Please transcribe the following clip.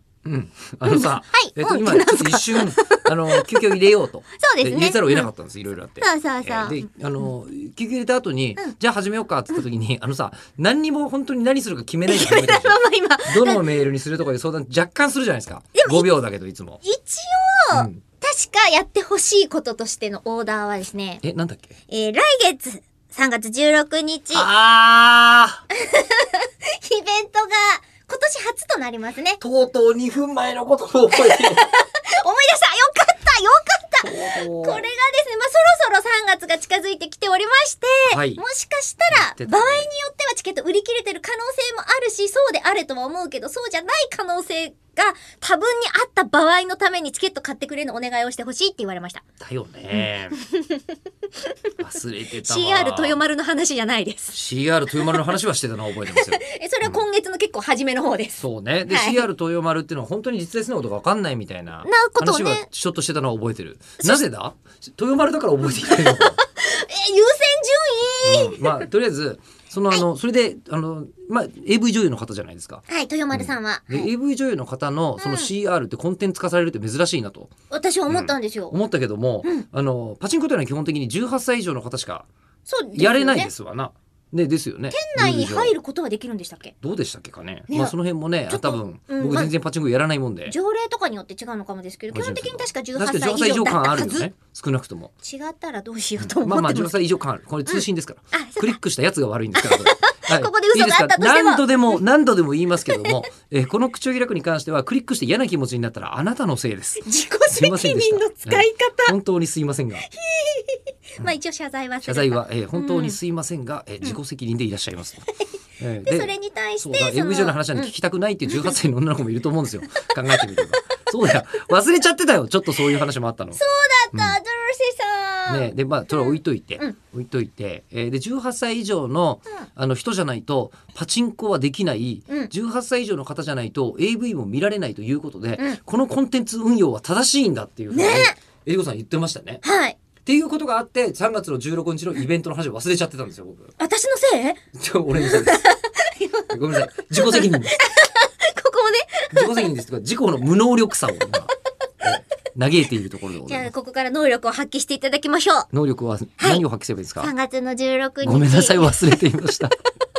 うん、あのさ、はいえっと、うん今なんすか一瞬、あの、休憩を入れようと。そうですね入れざるを得なかったんです、いろいろあって。そうそうそうえーで、あの、休憩入れた後に、うんじゃあ始めようかって言った時に、あのさ、何にも本当に何するか決めないで決始めめたた でしまょ。ま今どのメールにするとかいう相談若干するじゃないですか。5秒だけど、いつも。一応、うん確かやってほしいこととしてのオーダーはですね、え、なんだっけえー来月3月16日、イベントがあー今年初となりますね。とうとう2分前のことを覚えてる。思い出したよかったよかったここれがですね、まあ、そろそろ3月が近づいてきておりまして、はいもしかし言ったてら、た場ね合によってはチケット売り切れてる可能性もあるし、そうであれとは思うけど、そうじゃない可能性が多分にあった場合のためにチケット買ってくれるのお願いをしてほしいって言われました。だよね。忘れてたわ。 CR 豊丸の話じゃないです。 CR 豊丸の話はしてたのは覚えてますよ。え、それは今月の結構初めの方です。そうね。で、はい CR 豊丸っていうのは本当に実在することが分かんないみたいなことを話ねはちょっとしてたのは覚えてる。なぜだ豊丸だから覚えていないのか、え、優先順位、うんまあ、とりあえず、そのあの、それで、あの、まあ、AV 女優の方じゃないですか。はい、豊丸さんは。で、はい AV 女優の方のその CR ってコンテンツ化されるって珍しいなと私は思ったんですよ。思ったけども、あの、パチンコというのは基本的に18歳以上の方しかそうですよねやれないですわな。ね、ですよね。店内にルール上入ることはできるんでしたっけどうでしたっけかね。ねまあその辺もね、ちょっと多分、うん僕まあ全然パチンコやらないもんで。条例とかによって違うのかもですけど、基個人本差的に確か確か18に歳18歳以以上上だっ感たあはるよず。ね。少なくとも。違ったらどうし ようと思ってまあまあます18歳以上感ある。これ通信ですから。あそうかクリックしたやつが悪いんですから。 これはいここで嘘があったとしてもいいですか何度でも、何度でも言いますけども、 えーこの口を開くに関しては、クリックして嫌な気持ちになったらあなたのせい です。自すい己ませ責んでした任の使い方。本当にすいませんが、まあ一応謝罪はする謝罪。は、えー本当にすいませんが、えー自己責任でいらっしゃいます。えーで、それに対しそうて、だ、そ AV 上の話なんてうん聞きたくないっていう18歳の女の子もいると思うんですよ。考えてみれば。そうだよ。忘れちゃってたよ。ちょっとそういう話もあったの。そうだった、ドロシーさん。ね、でまあそれは置いといて、うん置いといて、えーで18歳以上の,、うんあの人じゃないとパチンコはできない、うん18歳以上の方じゃないと AV も見られないということで、うんこのコンテンツ運用は正しいんだっていうふうに、ねえりこさん言ってましたね。はい。っていうことがあって3月の16日のイベントの話を忘れちゃってたんですよ僕。私のせい こちょ 俺のせ いです。ごめんなさい自己責任です。こをね。自己責任ですとか自己の無能力さを今、えー嘆いているところで ごじざいゃあ、ます。ここから能力を発揮していただきましょう。能力は何を発揮すればいいですか、 3月の16日。ごめんなさい、忘れていました。